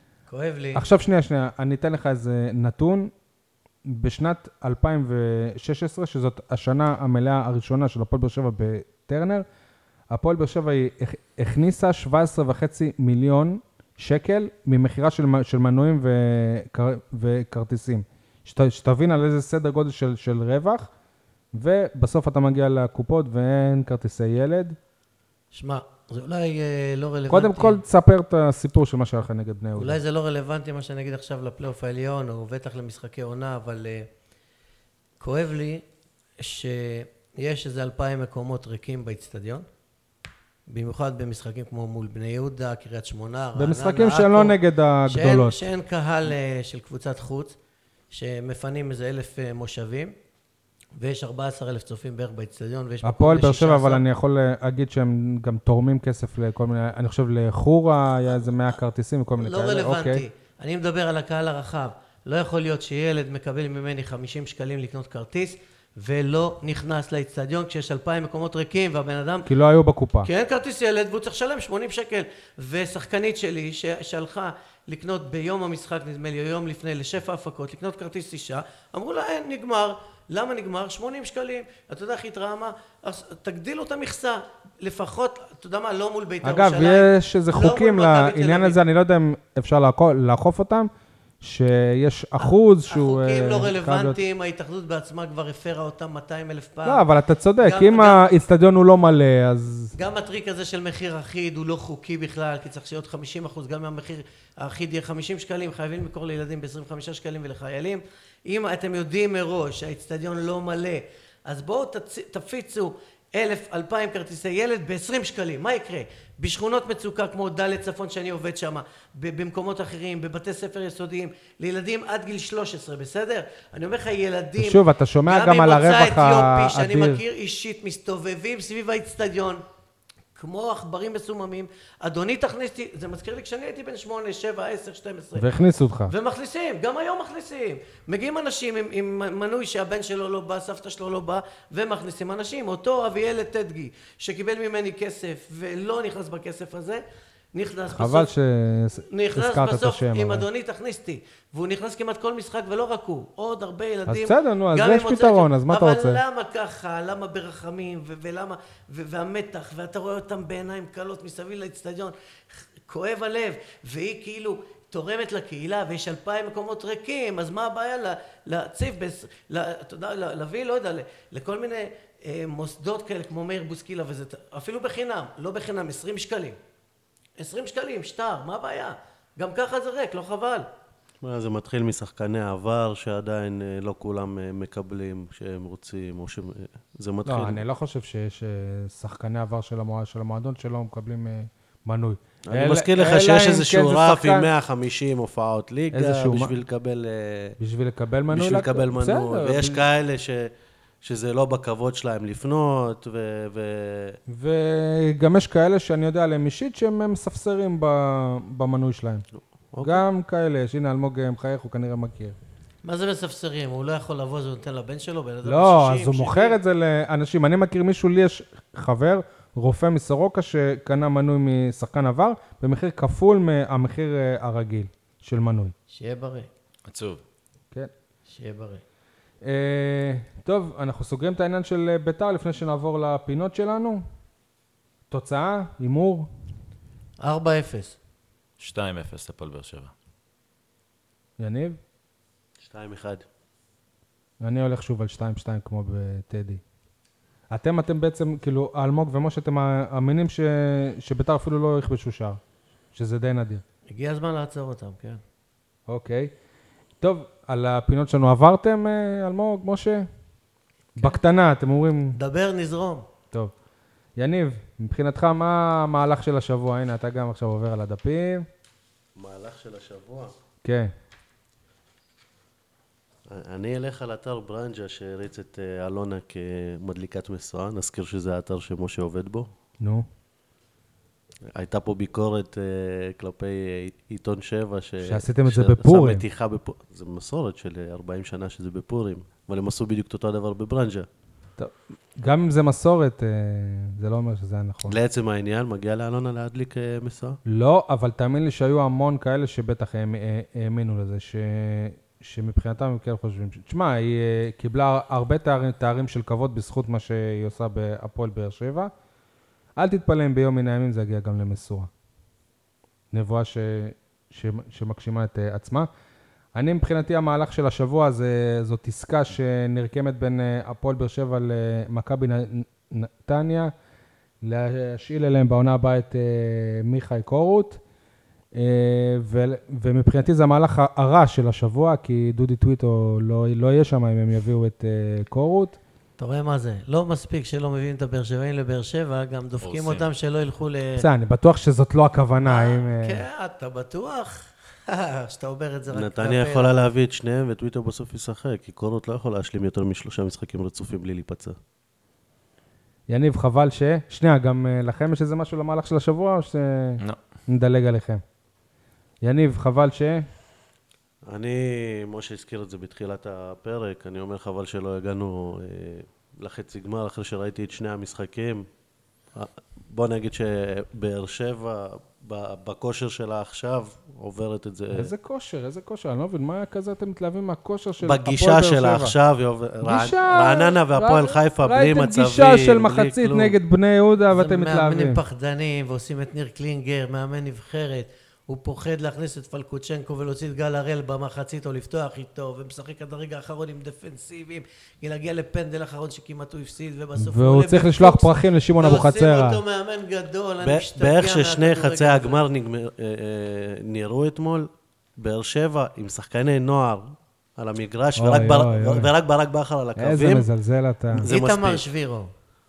כואב לי. עכשיו שנייה, שנייה, אני אתן לך איזה נתון. בשנת 2016, שזאת השנה המלאה הראשונה של הפועל באר שבע בטרנר, הפועל באר שבע היא הכ- הכניסה 17.5 מיליון שקל ממכירה של, מ- של מנויים וכר, וכרטיסים. שת, שתבין על איזה סדר גודל של, של רווח, ובסוף אתה מגיע לקופות ואין כרטיסי ילד. שמע, זה אולי אה, לא רלוונטי. קודם כל, תספר את הסיפור של מה שהיה לך נגד בני יהודה. אולי זה לא רלוונטי מה שאני אגיד עכשיו לפלייאוף העליון, או בטח למשחקי עונה, אבל אה, כואב לי שיש איזה אלפיים מקומות ריקים באיצטדיון, במיוחד במשחקים כמו מול בני יהודה, קריית שמונה, רעננה, במשחקים שהם לא עכו, נגד שאין- הגדולות. שאין קהל אה, של קבוצת חוץ, שמפנים איזה אלף אה, מושבים, ויש 14 אלף צופים בערך באיצטדיון, ויש... מקום הפועל באר שבע, אבל 16. אני יכול להגיד שהם גם תורמים כסף לכל מיני, אני חושב לחורה היה איזה 100 כרטיסים וכל מיני לא כאלה. רלוונטי. אוקיי. אני מדבר על הקהל הרחב. לא יכול להיות שילד מקבל ממני 50 שקלים לקנות כרטיס, ולא נכנס לאצטדיון כשיש 2,000 מקומות ריקים, והבן אדם... כי לא היו בקופה. כי אין כן, כרטיס ילד והוא צריך לשלם 80 שקל. ושחקנית שלי ש- שהלכה לקנות ביום המשחק, נדמה לי, או יום לפני, לשפע הפקות, לקנות כרטיס אישה, אמרו לה, אין, נגמר. למה נגמר? 80 שקלים. אתה יודע איך היא התרעמה? אז תגדילו את המכסה. לפחות, אתה יודע מה, לא מול בית"ר אגב, ירושלים. יש איזה לא מול חוקים מכבי תל לעניין אביב. הזה, אני לא יודע אם אפשר לעקו- לאכוף אותם, שיש אחוז שהוא... החוקים אה, לא חייב להיות- רלוונטיים, ההתאחדות בעצמה כבר הפרה אותם 200 אלף פעם. לא, אבל אתה צודק, גם- אם גם- האיצטדיון הוא לא מלא, אז... גם הטריק הזה של מחיר אחיד הוא לא חוקי בכלל, כי צריך להיות 50 אחוז, גם אם המחיר האחיד יהיה 50 שקלים, חייבים למכור לילדים ב-25 שקלים ולחיילים. אם אתם יודעים מראש שהאיצטדיון לא מלא, אז בואו תצ... תפיצו אלף, אלפיים כרטיסי ילד ב-20 שקלים, מה יקרה? בשכונות מצוקה כמו ד' צפון שאני עובד שם, ב- במקומות אחרים, בבתי ספר יסודיים, לילדים עד גיל 13, בסדר? אני אומר לך, ילדים... ושוב, אתה שומע גם על ממוצא הרווח אתיופי, שאני האדיר. מכיר אישית, מסתובבים סביב האיצטדיון, כמו עכברים מסוממים. אדוני תכניס אותי, זה מזכיר לי כשאני הייתי בן 8, 7, 10, 12. והכניסו אותך. ומכניסים, גם היום מכניסים. מגיעים אנשים עם, עם מנוי שהבן שלו לא בא, סבתא שלו לא בא, ומכניסים אנשים. אותו אביאל טדגי, שקיבל ממני כסף ולא נכנס בכסף הזה, נכנס חבל בסוף נכנס שהזכרת את בסוף השם. עם אבל- אדוני תכניס אותי, והוא נכנס כמעט כל משחק ולא רק הוא, עוד הרבה ילדים. בסדר, נו, אז גם יש עם מוצאי פתרון, אתיופיה. אז מה אתה רוצה? אבל למה ככה, למה ברחמים, ו- ולמה, ו- והמתח, ואתה רואה אותם בעיניים כלות מסביב לאצטדיון, כואב הלב, והיא כאילו תורמת לקהילה, ויש אלפיים מקומות ריקים, אז מה הבעיה לה- להציב, בס- לה- אתה יודע, לה- להביא, לא יודע, ל- לכל מיני אה, מוסדות כאלה, כמו מאיר בוסקילה וזה, אפילו בחינם, לא בחינם, 20 שקלים. 20 שקלים, שטר, מה הבעיה? גם ככה זה ריק, לא חבל. תשמע, זה מתחיל משחקני העבר שעדיין אה, לא כולם אה, מקבלים כשהם רוצים, או ש... זה מתחיל... לא, אני לא חושב שיש אה, שחקני עבר של המוע- של המועדון שלא מקבלים אה, מנוי. אני אלא- מזכיר לך אלא שיש אם כן איזשהו זה רף שחקן- עם 150 הופעות ליגה איזשהו מה- בשביל לקבל... אה, בשביל לקבל מנוי? בשביל לק- לקבל מנוי, בסדר, ויש ב- כאלה ש, שזה לא בכבוד שלהם לפנות, ו... ו... וגם יש כאלה שאני יודע עליהם אישית שהם אה, מספסרים ב- במנוי שלהם. אוקיי. גם כאלה יש, הנה אלמוג אה, מחייך, הוא כנראה מכיר. מה זה מספסרים? הוא לא יכול לבוא, אז הוא נותן לבן שלו, בן אדם לא, בן אז הוא 60, מוכר את זה לאנשים. אני מכיר מישהו, לי יש חבר, רופא מסורוקה, שקנה מנוי משחקן עבר, במחיר כפול מהמחיר אה, הרגיל של מנוי. שיהיה בריא, עצוב. כן. שיהיה בריא. אה, טוב, אנחנו סוגרים את העניין של אה, ביתר לפני שנעבור לפינות שלנו. תוצאה, הימור, 4-0. 2-0 הפועל באר שבע. יניב. 2-1. אני הולך שוב על 2-2 כמו בטדי. אתם, אתם בעצם, כאילו, אלמוג ומשה, אתם מאמינים ש... שביתר אפילו לא יכבשו שער, שזה די נדיר. הגיע הזמן לעצור אותם, כן. אוקיי. טוב, על הפינות שלנו עברתם, אה, אלמוג, משה? בקטנה, אתם אומרים, דבר, נזרום. טוב. יניב, מבחינתך, מה המהלך של השבוע? הנה, אתה גם עכשיו עובר על הדפים. מהלך של השבוע. כן. אה, אני אלך על אתר ברנג'ה שהריץ את אה, אלונה כמדליקת משואה, נזכיר שזה האתר שמשה עובד בו. נו. הייתה פה ביקורת אה, כלפי אה, עיתון שבע. ש... שעשיתם את זה שעשה בפורים. מתיחה בפורים. זה מסורת של אה, 40 שנה שזה בפורים, אבל הם עשו בדיוק את אותו הדבר בברנג'ה. טוב. גם אם זה מסורת, אה, זה לא אומר שזה היה נכון. לעצם העניין, מגיע לאלונה להדליק אה, משואה? לא, אבל תאמין לי שהיו המון כאלה שבטח האמ- אה, האמינו לזה, ש... שמבחינתם הם כן חושבים. ש- תשמע, היא אה, קיבלה הרבה תארים, תארים של כבוד בזכות מה שהיא עושה בהפועל באר שבע. אל תתפלא אם ביום מן הימים זה יגיע גם למשואה. נבואה ש... ש... שמגשימה את אה, עצמה. אני מבחינתי המהלך של השבוע זה, זאת עסקה שנרקמת בין אה, הפועל באר שבע למכבי נ- נתניה, להשאיל אליהם בעונה הבאה את אה, מיכאי קורות, אה, ו, ומבחינתי זה המהלך ה- הרע של השבוע, כי דודי טוויטו לא, לא יהיה שם אם הם יביאו את אה, קורות. אתה רואה מה זה? לא מספיק שלא מביאים את הבאר שבעים לבאר שבע, גם דופקים הורסים. אותם שלא ילכו ל... בסדר, אני בטוח שזאת לא הכוונה, אם... אה, כן, אתה בטוח? שאתה אומר את זה רק... נתניה כלפי- יכולה להביא את שניהם וטוויטר בסוף ישחק, כי קורות לא יכול להשלים יותר משלושה משחקים רצופים בלי להיפצע. יניב, חבל ש... שנייה, גם אה, לכם יש איזה משהו למהלך של השבוע, או לא. שנדלג עליכם? יניב, חבל ש... אה. אני, משה הזכיר את זה בתחילת הפרק, אני אומר חבל שלא הגענו אה, לחצי גמר אחרי שראיתי את שני המשחקים. אה, בוא נגיד שבאר שבע, ב- בכושר שלה עכשיו, עוברת את זה. אה, איזה כושר, איזה כושר, אני לא מבין, מה כזה אתם מתלהבים מהכושר של הפועל באר שבע? בגישה שלה עכשיו, היא עוברת- גישה- רעננה והפועל רא- חיפה בלי מצבים, ראיתם גישה של בלי מחצית כלום. נגד בני יהודה זה ואתם מתלהבים. מאמנים פחדנים, ועושים את ניר קלינגר, מאמן נבחרת. הוא פוחד להכניס את פלקוצ'נקו ולהוציא את גל הראל במחצית או לפתוח איתו, ומשחק עד הרגע האחרון עם דפנסיבים, כי להגיע לפנדל אחרון שכמעט הוא הפסיד, ובסוף הוא והוא עולה צריך בפוקס, לשלוח פרחים לשמעון לא אבוחצירא. ועושים אותו מאמן גדול, אני ב- משתגע באיך ששני מהכדורגל חצי הזה. הגמר נגמר- אה, אה, נראו אתמול, באר שבע עם שחקני נוער על המגרש, אוי, ורק בר- אוי, אוי. ורק ברק בכר על איזה הקווים, מזלזל אתה. זה איתמר מספיק. שבירו.